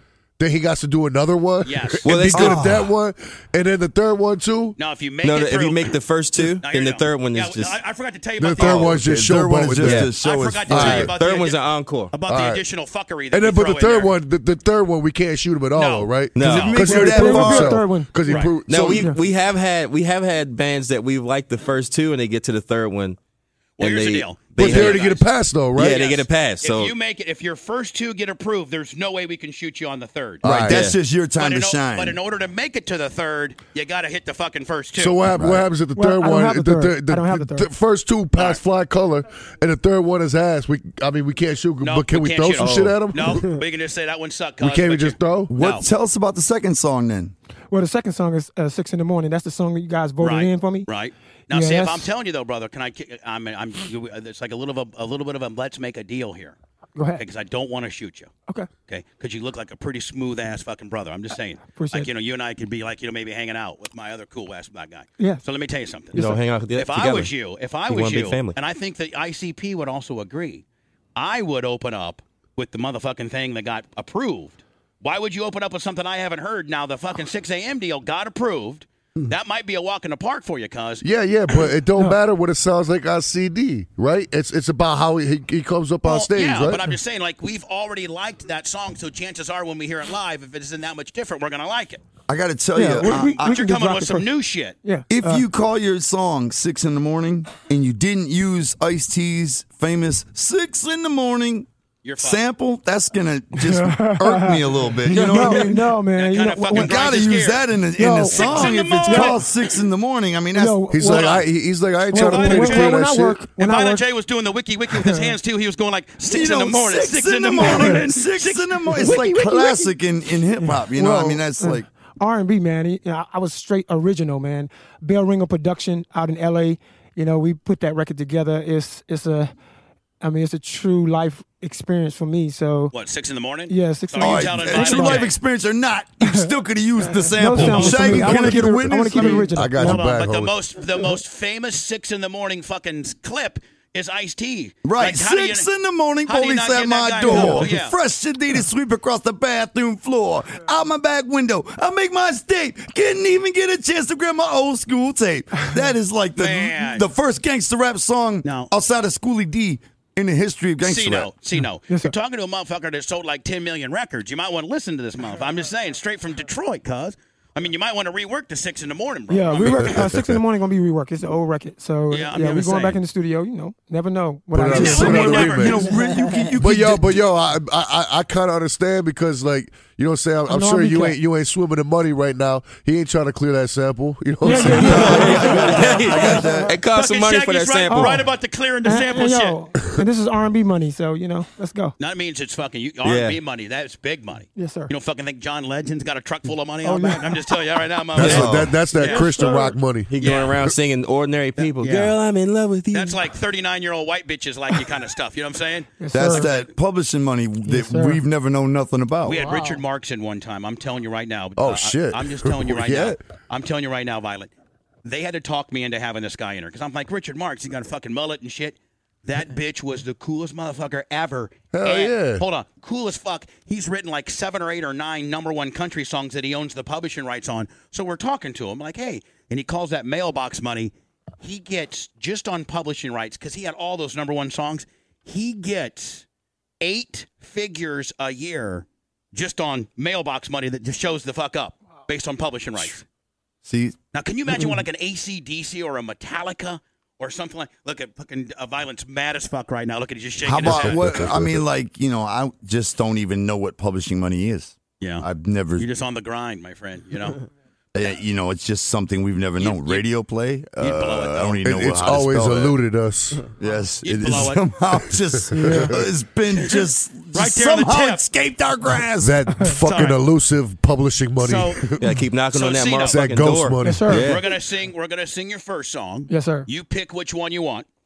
Then he got to do another one. Yes. Well, Well, they they good still- at that one, and then the third one too. no, if you make No, it no, if through- you make the first two, No, here then you the go. third one Yeah, is just. I, I forgot to tell you The about third the, one's just third showboat one's with just this. to show I his forgot to tell you Alright. about third the, one's an encore. about All the right. additional fuckery. That And then, you but the throw in third there. one, the, the third one, we can't shoot him at all, No. right? No. 'Cause it makes it that far. Third one. because he Right. proved. No, so we he- we have had we have had bands that we like the first two, and they get to the third one. Well, and here's they, the deal. They but they here have- already get a pass though, right? Yeah, they get a pass. So if you make it, if your first two get approved, there's no way we can shoot you on the third. Oh, All right, Right, that's yeah. just your But time in, to o- but in shine. order to make it to the third, you got to hit the fucking first two. So what, hap- what happens if the Well, third I don't one? have the third. I don't have the third. first two pass fly color, and the third one is ass. We, I mean, we can't shoot, no, but can we, can't throw shoot some shit at him? No, we can just say that one sucked. we can't. We just throw. What? No. Tell us about the second song then. Well, the second song is uh, six in the morning. That's the song that you guys voted right in for me. Right now, Yeah, see if that's- I'm telling you though, brother. Can I? ki- I'm. I'm. you- It's like a little of a, a little bit of a let's make a deal here Go ahead. because I don't want to shoot you. Okay. Okay, because you look like a pretty smooth ass fucking brother. I'm just saying, Appreciate like you it. know, you and I could be like you know maybe hanging out with my other cool ass black guy. Yeah. So let me tell you something. You know, hang out if together. I was you, if I You was want a big you, family. and I think that ICP would also agree, I would open up with the motherfucking thing that got approved. Why would you open up with something I haven't heard? Now the fucking six a.m. deal got approved. Hmm. That might be a walk in the park for you, cuz. Yeah, yeah, but it don't matter what it sounds like on CD, right? It's it's about how he, he, he comes up on Well, stage, Oh, yeah, right? but I'm just saying, like we've already liked that song, so chances are when we hear it live, if it isn't that much different, we're gonna like it. I got to tell Yeah, you, I- we- we- I- we But you're can coming drop with it some first. new shit. Yeah. if uh, you call your song six in the morning and you didn't use Ice T's famous six in the morning You're fucked. sample, that's gonna just irk me me a little bit. You know no, what I mean? no, man. That You kinda know, fucking We Right, gotta just use scared. that in the, in No. the Six song in the if it's morning. called six in the morning. I mean, that's No. he's Well, like I, he- he's like I ain't trying well, when, to play picture when, of when that I shit. work, when If I Violent work, J was doing the wiki wiki with his hands too, he was going like six You in the know, morning, six, in the morning. six, in the morning. It's like classic in, in hip hop. You know, I mean, that's like uh, R and B, man. You know, I was straight original, man. Bell Ringer Production out in L.A. You know, we put that record together. It's it's a, I mean, it's a true life experience for me. So What six in the morning? Yeah, six So in the you morning. telling Alright, Violent it's true your J- life experience or not, you still could have used the sample. sample for Shaggy, me. I can wanna I keep get a it- I witness? wanna keep it original. I got Hold your Hold on, back, but the homie. most the most famous six in the morning fucking clip is Ice T. Right, Like, how do you- six in the morning, how do you police not at give my that guy a door. medal? Yeah. Fresh sedated sweep across the bathroom floor. Out my back window, I make my escape. Couldn't even get a chance to grab my old school tape. That is like the Man. the first gangster rap song No. outside of Schoolie D in the history of gangster See rap. no, see no. Yes, You're sir. talking to a motherfucker that sold like 10 million records. You might want to listen to this motherfucker. I'm just saying, straight from Detroit, cuz. I mean, you might want to rework the six in the morning, bro. yeah, we work, uh, six in the morning gonna be reworked. It's an old record, so Yeah, yeah, I'm we're just going back saying. in the studio. You know, never know what Put it I out do. there. Put it out there. You know, really, you can, you But can yo, do- but yo, I I, I, I kind of understand because like you know what I'm saying. I'm, I'm an sure army you cat. ain't you ain't swimming in money right now. He ain't trying to clear that sample. You know what I'm Yeah, saying? yeah, yeah. it cost some Fucking money for that Shaggy's right, sample. right about the clearing the And- sample and, shit. Uh, yo, and this is R and B money, so you know, let's go. That means it's fucking you, R&B money. That's big money. Yes, sir. You don't fucking think John Legend's got a truck full of money on back? I'm just telling you right now, my Oh, That's man. what- that, that's that Yeah. Christian rock money. He going around singing ordinary people. yeah. Girl, I'm in love with you. That's like 39 year old white bitches like you kind of stuff. You know what I'm saying? Yes, That's sir. that publishing money that Yes, sir. we've never known nothing about. We had Richard Marks in one time. I'm telling you right now. Oh, I- shit. I, am just telling you right Yeah. now. I'm telling you right now, Violet. They had to talk me into having this guy in her because I'm like Richard Marks. He got a fucking mullet and shit. That bitch was the coolest motherfucker ever. Hell And- yeah. Hold on, cool as fuck. He's written like seven or eight or nine number one country songs that he owns the publishing rights on. So we're talking to him like, hey, and he calls that mailbox money. He gets just on publishing rights because he had all those number one songs. He gets eight figures a year just on mailbox money that just shows the fuck up based on publishing rights. See, Now, can you imagine what like an AC/DC or a Metallica or something like? Look at fucking uh, violence, mad as fuck right now. Look at he's just shaking how his about head. what? I mean, like you know, I just don't even know what publishing money is. Yeah, I've never, you're just on the grind, my friend. You know, uh, you know, it's just something we've never known. you- Radio play. Uh, blow it, I don't It, even know it's how to always spell that. eluded us. Yes, You'd it is blow it. somehow just it's been just, Right just there on the somehow tip. escaped our grasp. That fucking elusive publishing money. so yeah, keep knocking So, on that Cena. motherfucking that ghost door. money. Yes, sir. we're gonna sing. We're gonna sing your first song. Yes, sir. You pick which one you want.